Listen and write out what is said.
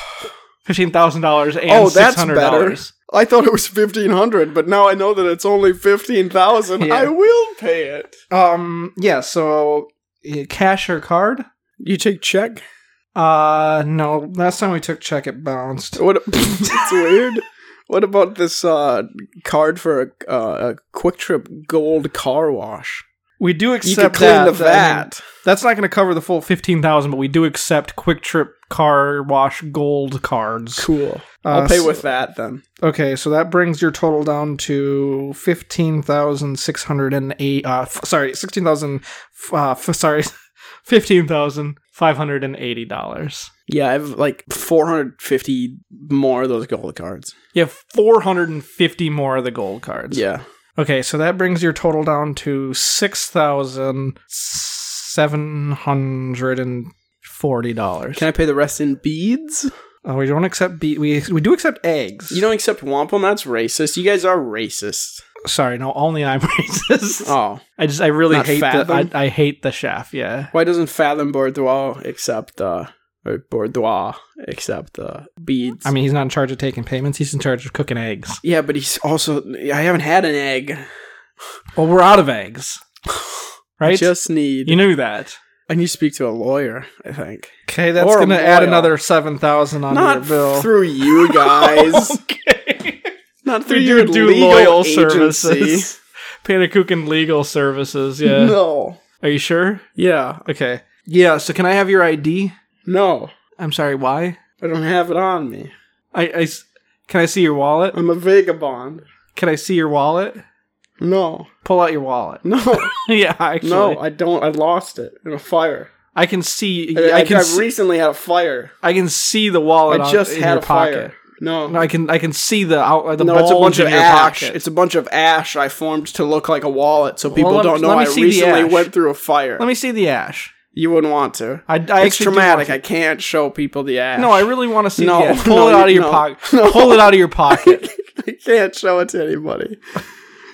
Fifteen thousand dollars and Oh, six that's hundred better. dollars. I thought it was fifteen hundred, but now I know that it's only fifteen thousand. Yeah. I will pay it. Um yeah, so uh, cash or card? You take check. Uh no. Last time we took check it bounced. What? It's weird. What about this uh, card for a, uh, a Quick Trip Gold Car Wash? We do accept You could clean that, the that- I mean, vat. that's not gonna cover the full fifteen thousand, but we do accept quick trip car wash gold cards. Cool. Uh, I'll pay so- with that then. Okay, so that brings your total down to fifteen thousand six hundred and eight. Uh, f- sorry, sixteen thousand. Uh, f- sorry, fifteen thousand five hundred and eighty dollars. Yeah, I have like 450 more of those gold cards. You have four hundred and fifty more of the gold cards. Yeah. Okay, so that brings your total down to six thousand seven hundred and forty dollars. Can I pay the rest in beads? Uh, we don't accept be- we we do accept eggs. You don't accept wampum? That's racist. You guys are racist. sorry, no, only I'm racist. Oh. I just I really Not hate the Fathom? I, I hate the chef. Yeah. Why doesn't Fathom Bourdois accept uh, or Bordeaux, except the beads. I mean, he's not in charge of taking payments. He's in charge of cooking eggs. yeah, but he's also. I haven't had an egg. Well, we're out of eggs, I right? just need. you knew that. I need to speak to a lawyer. I think Okay, that's Or going to add loyal. another seven thousand on your not bill. through you guys. okay. not through We your do do legal loyal agency. services. Panakukan legal services. Yeah. No. Are you sure? Yeah. Okay. Yeah. So can I have your ID? No. I'm sorry. Why? I don't have it on me. I, I s- can I see your wallet? I'm a vagabond. Can I see your wallet? No. Pull out your wallet. No. yeah, actually, no. I don't. I lost it in a fire. I can see. I, I, can. I see, recently had a fire. I can see the wallet. I on- just in had your a pocket. fire. No. No, I can. I can see the out. The no, bulge it's a bunch in of your ash. pocket. It's a bunch of ash I formed to look like a wallet, so people let- don't know let I me see the recently ash. went through a fire. Let me see the ash. you wouldn't want to. I. I it's actually do traumatic. I want can't show people the ash. to- no, I really want to see. No, the ash. pull no, it out of you- your no. pocket. No. Pull it out of your pocket. I can't show it to anybody.